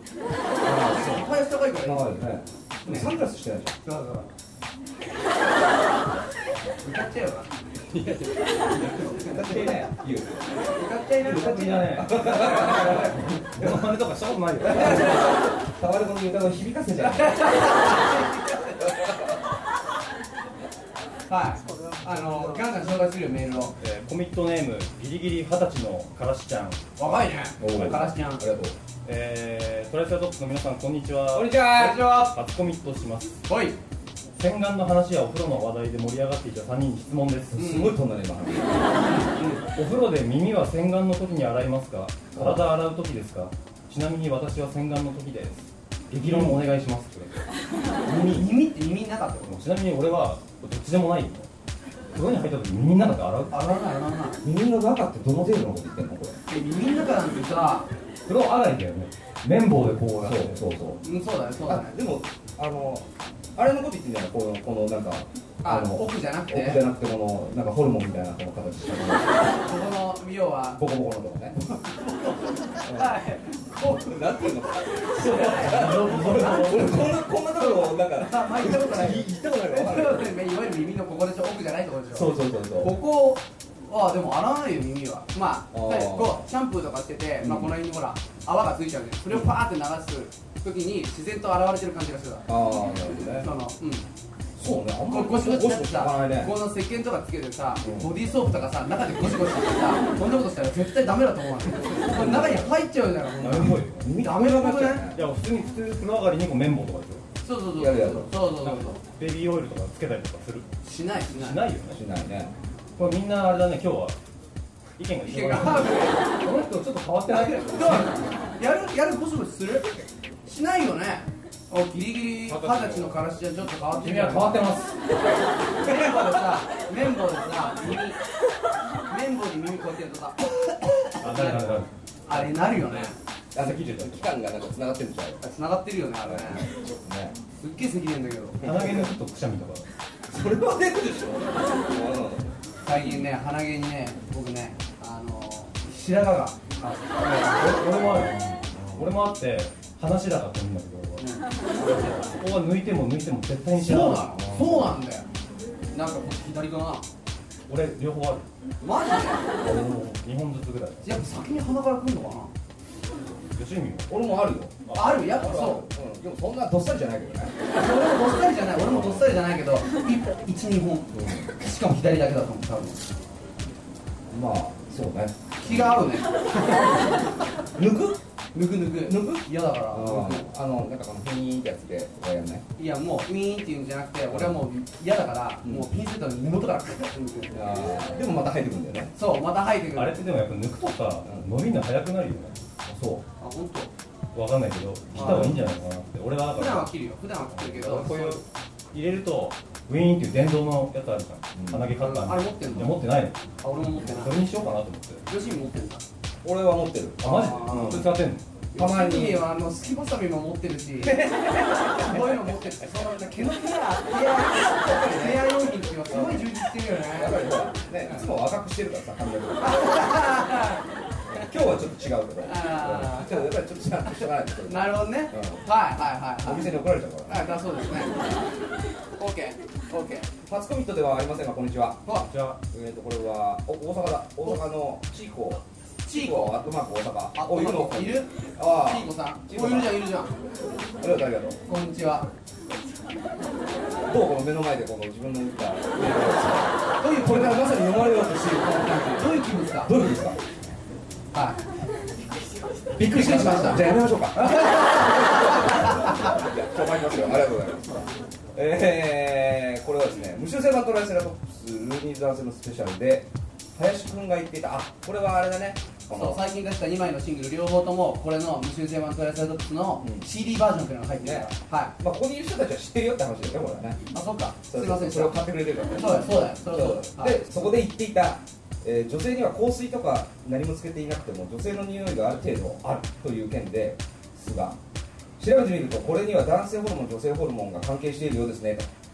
林高いからいいあねでもサングラスしてないじ歌っちゃえよなゃんだってね言う歌っちゃいな歌っていないねモノマネとかしたことないよタワレコの歌を響かせじゃんあはいあのガンガン紹介するよメールをえーコミットネームギリギリ二十歳のからしちゃん若いねおうからしちゃんこんにりがとうえートライセラトップスの皆さんこんにちはちはちは初コミットしますほい洗顔の話やお風呂の話題で盛り上がっていた3人に質問です、んすごい飛んだね今お風呂で耳は洗顔の時に洗いますか体洗う時ですかちなみに私は洗顔の時です激論お願いしますこれ耳耳って耳の中ってこちなみに俺はどっちでもないよ風呂に入った時耳の中洗うと洗わない洗わない耳の中ってどの程度のこと言ってんのこえ耳の中なんてさ風呂洗いだよね綿棒でこうやってれそうそうそううんそうだねそうだあねでもあのあれのこと言ってんじゃないこのこのなんかあの奥じゃなくて奥じゃなくてこのなんかホルモンみたいなこの形したこここの要はのボコボコのとこねはいこうなんていうの俺こんなこんなところなんかあまあ行ったことないい行ったことないえからわかんないいわゆる耳のここでしょ奥じゃないところでしょそうそうそうそうここはでも洗わないよ耳はまああーだってこうシャンプーとかしてて、まあ、この辺にほら泡がついちゃうじゃんそれをパーって流す時に自然と洗われてる感じがするわああなるほどねそのうんそうねあんまこりうゴシゴシだってゴシゴシさいかないねこの石鹸とかつけてさうんボディーソープとかさ中でゴシゴシってさこんなことしたら絶対ダメだと思うわねこれ中に入っちゃうじゃんこんなやめろよ耳ダメだねダメだねいや普通に普通風呂上がりにこう綿棒とかでしそうそうそうそやうそうるやるそうょそなうんかベビーオイルとかつけたりとかするしないしないしないよねしないねこれみんなあれだね今日は意見がい一け緒がだねこの人ちょっと変わってないけどやるやるゴシゴシするしないよねおギリギリ二十歳のからしじゃちょっと変わってる君は変わってます綿棒でさ綿棒でさ耳綿棒で耳こうやってやるとさあ、誰誰誰あれなるよねあの期間がなんか繋がってるんじゃないつながってるよねあれねねすっげえ咳出んだけど鼻毛のちょっとくしゃみとかそれは出るでしょ最近ね鼻毛にね僕ねあの白髪が俺もある俺もあって話だからんだけどここは抜いても抜いても絶対に知そうらなないのそうなんだよなんかこっち左かな俺両方あるマジ2本ずつぐらいでやっぱ先に鼻からくんのか吉見は俺もあるよなあるやっぱそうう、ん、でもそんなどっさりじゃないけどね俺もどっさりじゃない俺もどっさりじゃないけど12本しかも左だけだと思う多分まあそうね気が合うね抜くぬくぬくぬく嫌だからあ抜くあのなんかこのふにーってやつでこうやんないいやもうウィーンっていうんじゃなくて俺はもう嫌だから、うんもうピンセットの根元からクッて抜くあーでもまた入ってくるんだよねそうまた生えてくるあれってでもやっぱ抜くとさ伸びるの早くなるよねそあ本当わかんないけど切った方がいいんじゃないかなって俺はだ普段かは切るよ普段は切ってるけらどこういう入れるとウィーンっていう電動のやつあるじゃん鼻毛カッターあれ持ってんの持ってないのあ俺も持ってないそれにしようかなと思ってヨシミ持ってんだう俺は持ってるあマジで使ってんのたまにヨシミはあの隙間サビも持ってるしこういうの持ってるしその毛のケアケア用品っていうのはすごい充実してるよやっぱりねほらねいつも若くしてるからさ髪の毛今日はちょっと違うけどあーでもやっぱりちょっと違うしょうがないですなるほどね、うんはいはいおはい店に怒られちゃうからはいねあだそうですね OKOK、OK OK 初コミットではありませんがこんにちはほらじゃあえーとこれはお大阪だ大阪のチーコチーコアットマーク大阪あおいるのいるあピーコさん。ピーおコいさんるじゃんいるじゃん。あありがとうありがとうこんにちは。どうこの目の前でこの自分の打ったどういうこれからまさに読まれようとしているどういう気分ですか。どういうことですかはびっくりしました。じゃあやめましょうか。いや困りますよ。ありがとうございます。えー、これはですね、無修正版トライセラトプスルーニーズ男性のスペシャルで林くんが言っていたあこれはあれだね。こそうの最近出した2枚のシングル両方ともこれの無修正版トライサイドプスのうん CD バージョンっていうのが入ってるから、ねはまあここにいる人たちは知ってるよって話だよねこれはね。いあそっかすそいうませんでしそたれを買ってくれてるからね。そうだよそうだよそれはそうだよそうでそこで言っていた、えー女性には香水とか何もつけていなくても女性の匂いがある程度あるという件ですが調べてみるとこれには男性ホルモン女性ホルモンが関係しているようですねと